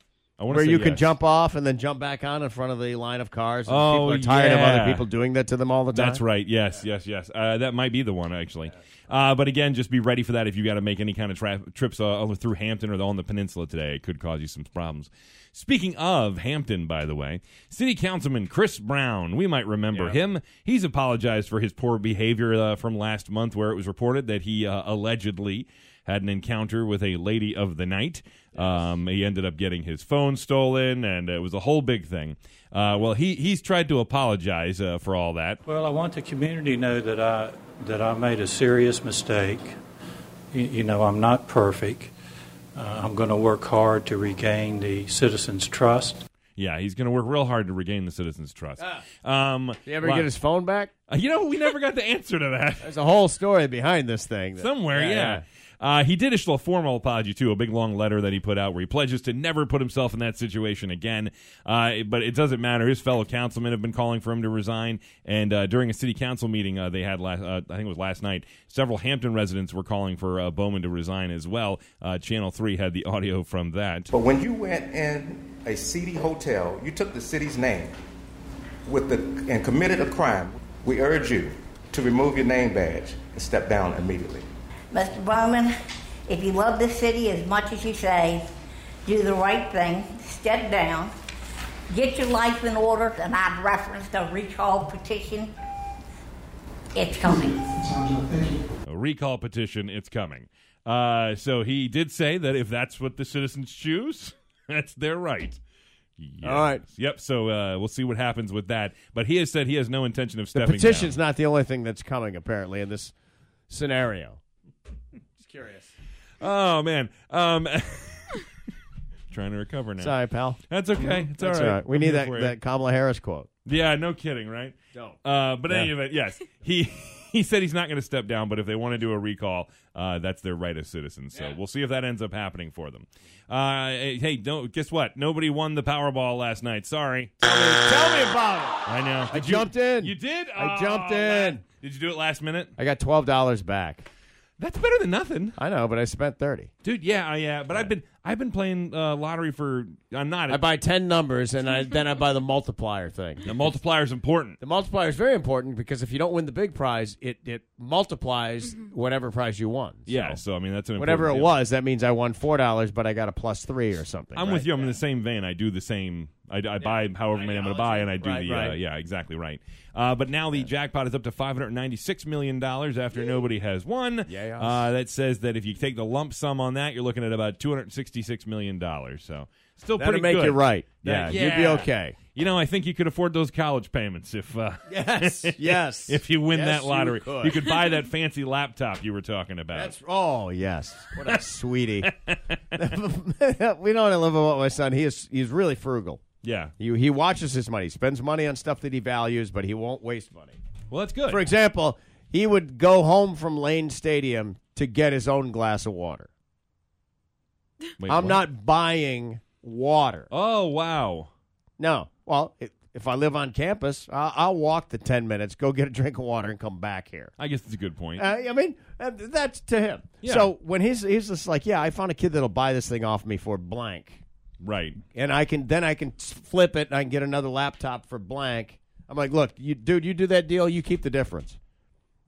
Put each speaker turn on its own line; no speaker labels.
I want
where you can jump off and then jump back on in front of the line of cars. And
Oh,
people are tired of
yeah.
other people doing that to them all the time.
That's right. Yes, yes, yes. Uh, that might be the one actually. Uh, but again, just be ready for that if you got to make any kind of tra- trips uh, over through Hampton or on the peninsula today. It could cause you some problems. Speaking of Hampton, by the way, City Councilman Chris Brown, we might remember him. He's apologized for his poor behavior uh, from last month, where it was reported that he uh, allegedly had an encounter with a lady of the night. Um, he ended up getting his phone stolen, and it was a whole big thing. Uh, well, he he's tried to apologize uh, for all that.
Well, I want the community to know that I, that I made a serious mistake. You, you know, I'm not perfect. Uh, I'm going to work hard to regain the citizens' trust.
Yeah, he's going to work real hard to regain the citizens' trust. Um,
Did he Ah. ever
wow.
get his phone back?
Uh, You know, we never got the answer to that
There's a whole story behind this thing. that-
somewhere. Yeah. Uh, he did issue a formal apology too, a big long letter that he put out where he pledges to never put himself in that situation again. Uh, but it doesn't matter. His fellow councilmen have been calling for him to resign, and uh, during a city council meeting uh, they had last, uh, I think it was last night, several Hampton residents were calling for uh, Bowman to resign as well. Uh, Channel Three had the audio from that.
But when you went in a seedy hotel, you took the city's name with the, and committed a crime. We urge you to remove your name badge and step down immediately.
Mr. Bowman, if you love this city as much as you say, do the right thing, step down, get your life in order, and I've referenced the recall petition. It's coming.
A recall petition, it's coming. Uh, so he did say that if that's what the citizens choose, that's their right. Yes.
All right.
Yep. So uh, we'll see what happens with that. But he has said he has no intention of
The
stepping
petition's
down.
not the only thing that's coming, apparently, in this scenario.
Oh man. Um, trying to recover now.
Sorry, pal.
That's okay. It's
That's
all right.
We
I'm
need
here
that,
for you.
that Kamala Harris quote.
Yeah. No kidding. Right.
Don't.
Uh, but in any
Yeah.
event, yes, he he said he's not going to step down. But if they want to do a recall, uh, that's their right as citizens. So we'll see if that ends up happening for them. Uh, hey, hey, don't guess what? Nobody won the Powerball last night. Sorry,
Tell me about it.
I know.
I jumped in.
You did?
I
Oh,
jumped
man.
in.
Did you do it last minute?
I got twelve dollars back.
That's better than nothing,
I know, but I spent thirty.
dude. Yeah, I, yeah. But I've been I've been playing uh, lottery for. I'm not.
I buy ten numbers, and I, then I buy the multiplier thing.
the multiplier's important.
The multiplier is very important because if you don't win the big prize, it it multiplies whatever prize you won. So
Yeah. So I mean, that's an
Whatever it
important deal.
was, that means I won four dollars, but I got a plus three or something.
I'm
right?
with you. I'm in the same vein. I do the same I, I buy however many I'm going to buy, and I do
Right,
the Uh,
right.
yeah, exactly right. Uh, but now the jackpot is up to 596 million dollars after nobody has won.
Yes.
Uh, that says that if you take the lump sum on that, you're looking at about 266 million dollars. So still
That'll
pretty
make
good.
you right.
That-
Yeah, you'd be okay.
You know, I think you could afford those college payments if uh,
Yes, yes.
if you win
Yes,
that
you
lottery.
could.
buy that fancy laptop you were talking about.
That's oh yes, what a sweetie. we know what I love about my son. He is he's really frugal.
yeah.
He, he watches his money, spends money on stuff that he values, but he won't waste money.
Well, that's good.
For example, he would go home from Lane Stadium to get his own glass of water.
Wait,
I'm
what?
not buying water.
Oh wow.
No. Well, i if I live on campus, I'll, I'll walk the 10 minutes, go get a drink of water, and come back here.
I guess that's a good point.
Uh, I mean, uh, that's to him.
Yeah.
So when he's he's just like, yeah, I found a kid that'll buy this thing off me for blank,
right.
and I can then I can s- flip it and I can get another laptop for blank. I'm like, look, you dude, you do that deal, you keep the difference.